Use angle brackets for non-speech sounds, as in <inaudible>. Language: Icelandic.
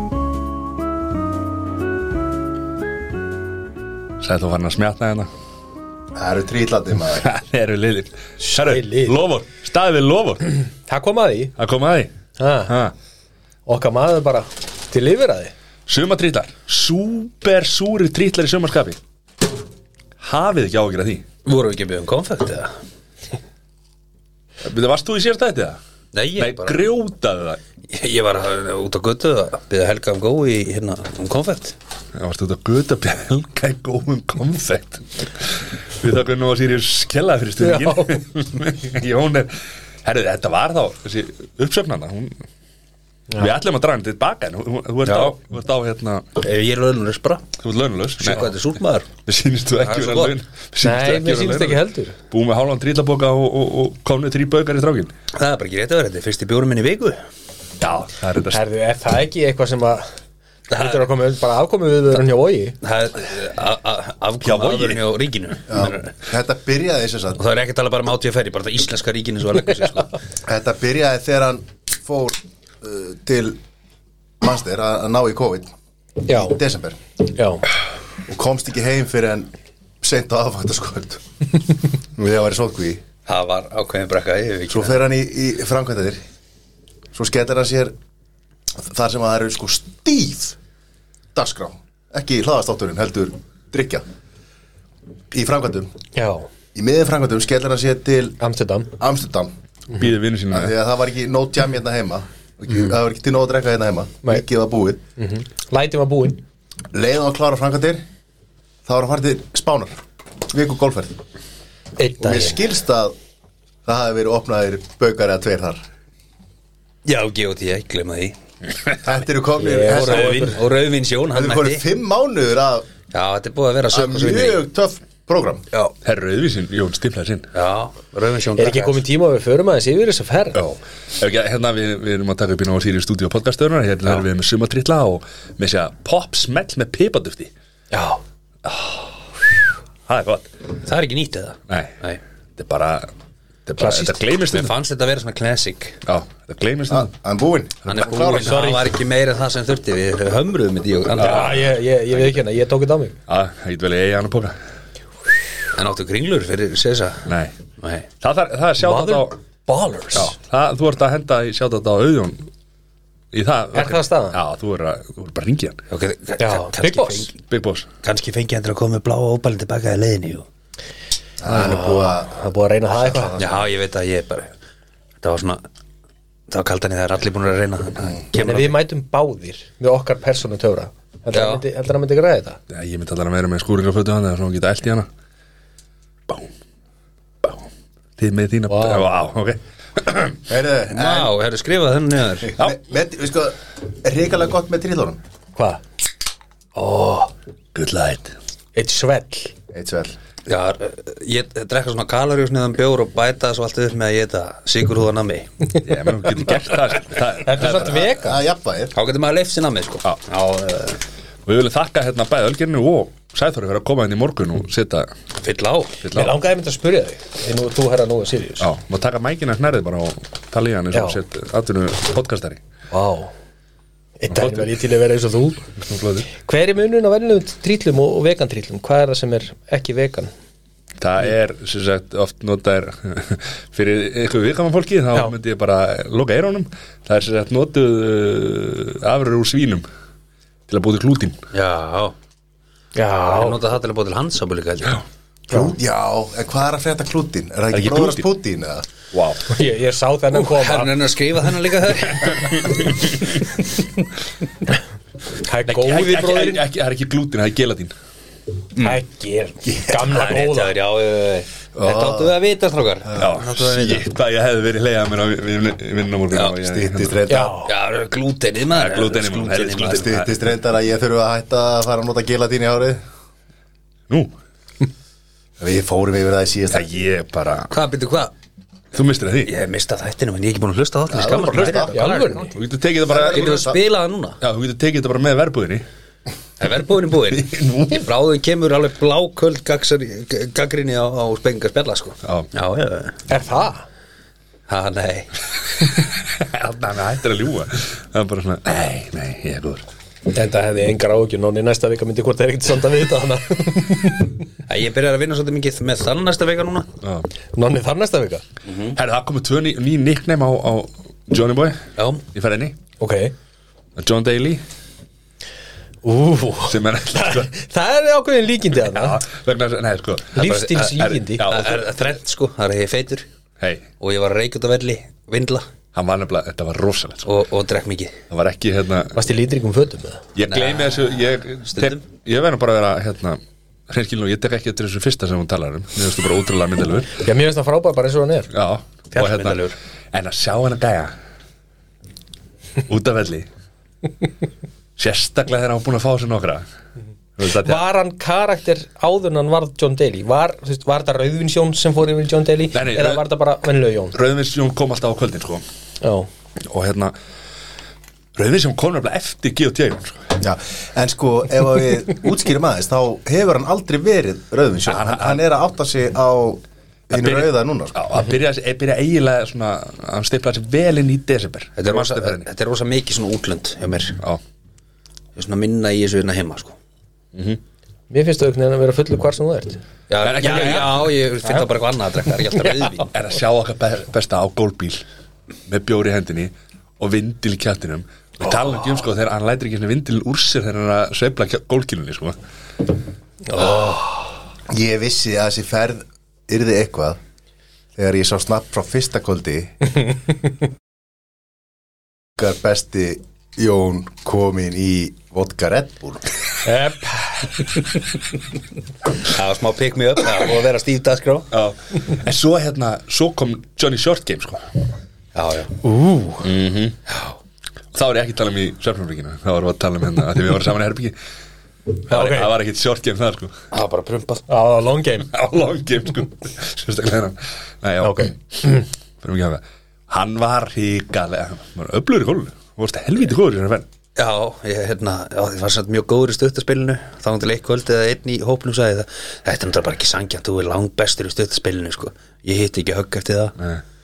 Sætla var hann að smjatna hérna <laughs> Það eru trýllandi maður Það eru liðir Sælir. Herru, lofur, staðið við lofur Það kom að því Það kom að því ha. ha. Okkar maður bara til yfir að því Sumatrýtlar Súper súri trýtlar í sumarskapi Hafið ekki áhyggjur af því Voru ekki byggðum konfekt eða? Bíddu, Varst þú í sérst þetta? Nei, ég Nei, bara grjótaði það Ég ég var uh, út á götu að byggða Helga um gói í hérna um konfekt Það varst út að guta belga í góðum konfekt Við þakkum nú að Sirius skella fyrir stuðingin <laughs> Jón er Herru, þetta var þá, þessi uppsöfnana hún, Við ætlum að draga hann til baka En hún- hún- þú ert Já. á, þú ert á hérna Eh, Ég er launulegs bara Þú ert launalaus Sjá hvað þetta er súrt maður Mér sýnist þú Það ekki er svo vera gott. laun sýnist þú Nei, mér vera sýnist launaleg. ekki heldur. Búið með hálfan trýlaboka og, og, og komnið þrý bögar í strákin Það er bara ekki rétt að vera, þetta er fyrsti bjórum minni í viku Já, það er þetta Herðu, er það ekki eitthvað sem að Það- Þetta er að koma bara afkomið við verðum hjá vogi Það er eh, Já, afkvæm vogi. aðurinn hjá ríkinu Já. Þetta byrjaði sem Og sagt það er ekki að tala bara um átíðaferði, bara það íslenska ríkinu svo að leggja sig sko Þetta byrjaði þegar hann fór uh, til Manster að, að ná í COVID Já, í desember já og komst ekki heim fyrir en seint á aðfættaskvöld og ég var í sótkví Það var ákveðin brekka, ég hef svo ekki fer hann í, í framkvæmtaðir svo skellir hann sér þar sem að það eru sko stíf dagskrá, ekki hlaðastátturinn heldur drikja í framkvæmtum, Já, í miðin framkvæmtum skellir hann sér til Amsterdam Amsterdam Býðið vinnu sína af því að það var ekki nót jam hérna heima ekki, Mhm. það var ekki til nót að drekka hérna heima Nei. mikið var búið, Lætin var búinn leiðan að klára framkvæmtir þá var hann farið til Spánar viku golferð og Einn mér daginn skilst að það hafi verið opnaðir baukar eða tveir þar Já, GOT, ég glemma því þetta eru komnir Ég þessar- Og Rauðvin, og Rauðvinsjón, hann Þetta er bara mætti fimm mánuður að, Já, þetta er búið að vera að sökk og svinni mjög töff prógram Já, Herru, auðvísin, Jón stiflaði sinn já, Rauðvinsjón Er ekki komið tíma að við förum aðeins yfir þess að ferð? Já, ef ekki, hérna við, við erum að taka upp í náðu sýri stúdíu og podcastöðunar, hérna erum við með sumatrýtla og með sér að pop smell með pipadufti Já, Það er gott það er ekki nýtt eða Nei, Nei. þetta er bara, þetta er bara Klassískt. þetta gleymist Mér þetta fannst þetta að vera svona classic Já, þetta gleymist þetta Ah, Hann er búinn Hann er Hann búinn, klárar. það var ekki meira en það sem þurfti Við hömruðum þetta í okkur Já, ég, ég, ég veit ekki hérna, ég tók þetta á mig Já, það get vel í eigi hann að póka En áttu kringlur fyrir Sesa Nei, Nei það, þar, það er sjátt á ballers Já, það, þú ert að henda í sjátt á auðjón Í það Er það staðan? Já, þú er, að, þú er bara að ringi hann okay, Já, kannski Big Boss fengi- Big Boss Kannski fengi hendur að koma með bláa óbælinn tilbaka í leiðinni jú. Hann er búinn Ah. að Það er búið að reyna það eitthvað Já, ég veit að ég bara Það var svona Það var kaldan í það er allir búin að reyna þannig að En Kemur við mætum báðir með okkar persónu töfra Heldur Já. hann myndi- heldur hann myndi græði þetta? Já, ég myndi allar að vera með skúringafötu hann eða svona geta eld í hana Bám, bám Þið með þína Vá. wow, ok Heyrðu, Ná, hefur skrifað þennan niður me- með- Við sko, reikalega gott með tríðlónum Hvað? Good light Eitt svell Eitt svel Já, eh, ég drekka svona kalarjúsniðan bjór og bæta svo allt upp með að ég þetta sigur húðan að mig Ég menn, hún getur gert það sko. Það- Þetta er það svolítið veka Það er jafnvægir Þá getur maður leifsinn að mig sko Já. Og við viljum þakka hérna bæði Ölgerinu og Sæþóri fyrir að koma inn í morgun og setja Fyll á fyll Mér á langaði mynd að spyrja þig Því nú, þú herra nú að Sirius Já, maður taka mækina snærið bara og tala í hann eins og Já. sett atvinnu podcastari Vá Eitt dæmi var ég til að vera eins og þú Nú flóðir. Hver er munurinn á venjulegum trýtlum og, og vegan trýtlum? Hvað er það sem er ekki vegan? Það er, sem sagt, oft notaðir <laughs> fyrir eitthvað viðkama fólki þá Já. myndi ég bara loka eirónum það er sem sagt notuð uh, afrur úr svínum til að búti klútin Já, Já Ég nota það til að búa til handsápu líka held ég. Klút, já, en hvað er að frétta klútin? Er það ekki ekki bróðast Putin eða? Wow. <laughs> Ég, ég sá þennan Hann er koma að skrifa þennan líka <laughs> þar Það er Ekki, góði ekki, ekki, bróðirinn ekki, það er ekki glútin, það er gelatín Ekki Mm. er gamla Hann er góða tjáður, já já, já. Þetta áttu við að vita strákar Já, shit, hvað ég hefði verið leiðað mér á vinnum morgun Já, og ég- Stýttist Já, reyndar Já, glútenið maður Já, glútenið, maður. Helvits glútenið. Stýttist reyndar að ég þurfa að hætta að fara að nota gelatín í árið Nú, Við fórum yfir það í síðasta það ég bara Hvað, byrju, hvað? Þú mistir það því Ég hef mistað þættinum en ég er ekki búin að hlusta á þáttinni Já, Skamma þú er bara að hlusta. í alvörunni? Þú getur tekið það bara Getur við að spila það núna? <laughs> Já, þú getur tekið það bara með verbúðinni Það er verðbúin í <laughs> Nú. búin Bráðum kemur alveg bláköld gaggrinni á, á spengar spjalla sko Já. já, já, já. Er það? Ha, nei Þannig að það hættir að ljúga Það er bara svona, nei, nei, ég er góður Þetta hefði engar áhugjum Nóni næsta vika myndi hvort það er ekkert sanda við <laughs> þetta hana Æ, Ég byrjar að vinna svolítið mikið með þann næsta veika núna Já. Nóni þar næsta vika? Herri, það komið tvö ný, ný nickname á, á Johnny Boy Já, Ég fær enni, Ok John Daly Ú sem <laughs> er sko, Það er ákveðin líkindi hana já, vegna, þess að- nei, sko, það er bara- Lífstílslíkindi. Já, það er þrennt sko, það er ég feitur hei, og ég var reykjöld að velli, vindla hann var nefnilega, þetta var rosalegt sko. og, og drekk mikið Það var ekki, hérna, Varst í lítringum fötum með það? ég gleymi þessu Ég, tek, Stundum. ég verðum bara að vera, hérna Hreinskilin og ég tek ekki eftir þessu fyrsta sem hún talar um Mér finnst þú bara ótrúlega myndalur Já, mér finnst það frábær bara eins og hann er Já, og hérna, Fjallmyndalegur. en að sjá hann að gæja út af velli sérstaklega þegar hann var búin að fá sér nokkra Þú veist, að- Var hann karakter áður en hann varð John Daly? Var, þú veist, var það Rauðvinsjón sem fór yfir í John Daly? Nei, nei, Eða Rauð- var það bara venlega Jón? Rauðvinsjón kom alltaf á kvöldin sko. Já og hérna Rauðvinsjón kom nefnilega eftir G.O.T. Jón, sko. Já, en sko ef að <laughs> við útskýrum aðeins þá hefur hann aldrei verið rauðvinsjón Hann- hann, hann er að átta sig á hinn byrja- rauða núna sko. Já, Mhm. að byrja, að byrja eiginlega svona, hann stiplaði sér vel inn í desember Þetta er, rosa, Desember inn í. þetta er rosa mikið svona útlönd hjá mér Já, Ég er svona minna í þessu hérna heima sko Mér finnst það auknir að vera fullu hvar sem þú ert Já, Það er já, ekki- já, ég finn það bara eitthvað annað að drekka, það er ekki <laughs> alltaf rauðvín er að sjá okkar be- besta á gólbíl með bjóri hendinni og vindil í kjattinum við talum ekki um sko þegar hann lætir ekki svona vindil úr sér þegar hann er að sveifla gólkilunni sko. Ég vissi að þessi ferð yrði eitthvað þegar ég sá snapp frá fyrsta kvöldi <laughs> okkar besti Jón komin í vodka Red Bull Epp Það var smá pick me up það, og vera stíf dagskrá en svo hérna, svo kom Johnny Short Game sko. Já, já, þá var ég ekki að tala um í Sörfumríkina þá varum við að tala um hérna, af því við varum saman í Herbyggi það var, Ok. það var ekkit Short Game það sko <laughs> það var bara prumpað Á, long game á long game sko sérstaklega hérna Nei, já, Ok. Förum ekki að það. hann var híkalega hann var öflugur í gólunni hann varst helvítið góður í hérna fenn Já, ég, hérna, já, ég var samt mjög góður í stuttaspilinu þá hann til eitt kvöld eða einn í hópnum sagði það Þetta er náttúrulega bara ekki sangja, þú er langbestur í stuttaspilinu sko Ég hitti ekki högg eftir það